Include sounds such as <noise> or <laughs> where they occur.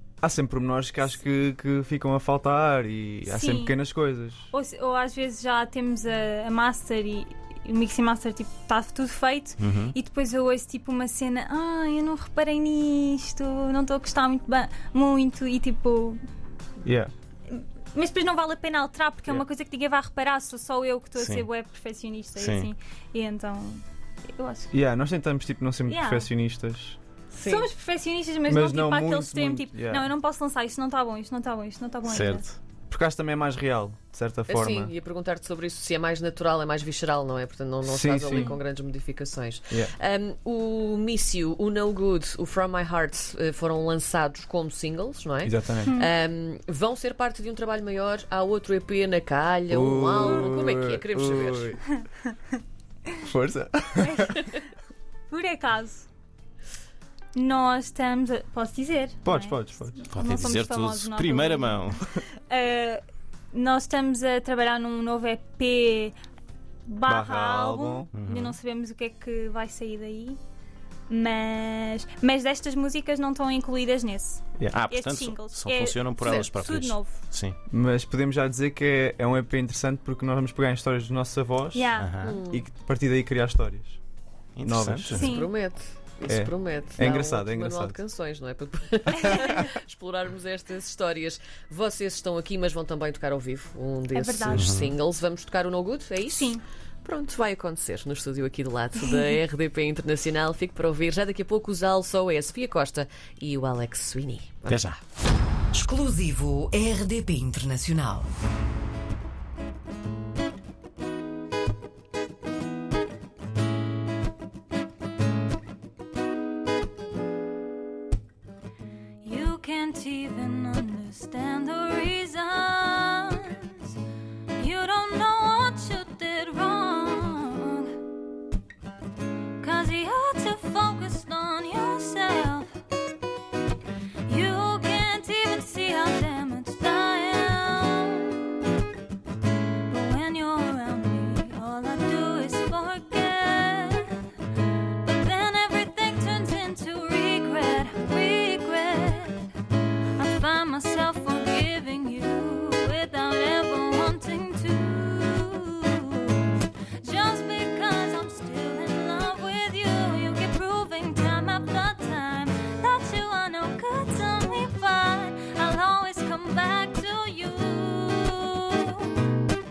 Há sempre pormenores que acho que, que ficam a faltar e há Sim. sempre pequenas coisas. Ou, se- ou às vezes já temos a, a master e, o Mixing Master tipo está tudo feito Uhum. e depois eu ouço tipo uma cena, ah, eu não reparei nisto, não estou a gostar muito, ba- muito e tipo. Yeah. Mas depois não vale a pena alterar porque é uma Yeah. coisa que ninguém vai reparar, sou só eu que estou a Sim. ser web perfeccionista Sim. e assim. E então. Eu acho que. Yeah, nós tentamos tipo, não ser muito Yeah. perfeccionistas. Sim. Somos perfeccionistas, mas, Mas não tipo não àquele muito, extremo, muito, tipo, yeah. não, eu não posso lançar, isto não está bom, isto não está bom, isto não está bom. Certo. Porque acho que também é mais real, de certa Ah, forma. Sim, ia perguntar-te sobre isso, se é mais natural, é mais visceral, não é? Portanto, não, não Sim, estás ali sim. com grandes modificações. Yeah. Um, o Miss You, o No Good, o From My Heart eh, foram lançados como singles, não é? <laughs> Exatamente. Um, vão ser parte de um trabalho maior? Há outro EP na calha? Um álbum? Como é que é? Queremos saber. saber. Força. Por acaso, nós estamos. A... Posso dizer? Podes, não é? podes, podes. Podem Não somos dizer famosos, tudo. não há Primeira problema. mão. Uh, nós estamos a trabalhar num novo EP barra, Barra álbum. álbum. Ainda não sabemos o que é que vai sair daí. Mas, mas destas músicas não estão incluídas nesse. Ah, Estes portanto, singles. só É funcionam por tudo- elas próprias. Tudo novo. Sim. Mas podemos já dizer que é, é um EP interessante porque nós vamos pegar em histórias dos nossos avós Yeah. Aham. e que, a partir daí criar histórias. Interessante. Sim. Promete. Isso É. promete. É Dá engraçado, um outro é Manual engraçado. de canções, não é? Para <laughs> <laughs> explorarmos estas histórias. Vocês estão aqui, mas vão também tocar ao vivo um desses É Uhum. verdade. singles. Vamos tocar o No Good? É isso? Sim. Pronto, vai acontecer no estúdio aqui de lado da <laughs> RDP Internacional. Fico para ouvir já daqui a pouco os Al Só é a Sofia Costa e o Alex Sweeney. Até já. Exclusivo RDP Internacional. You can't even understand the reasons. You don't know what you did wrong. Cause you're too focused on yourself. You can't even see how damaged I am. But when you're around me, all I do is forget. But then everything turns into regret, regret. I find myself forgiving you without ever wanting to. Just because I'm still in love with you, you keep proving time after time that you are no good to me, but I'll always come back to you.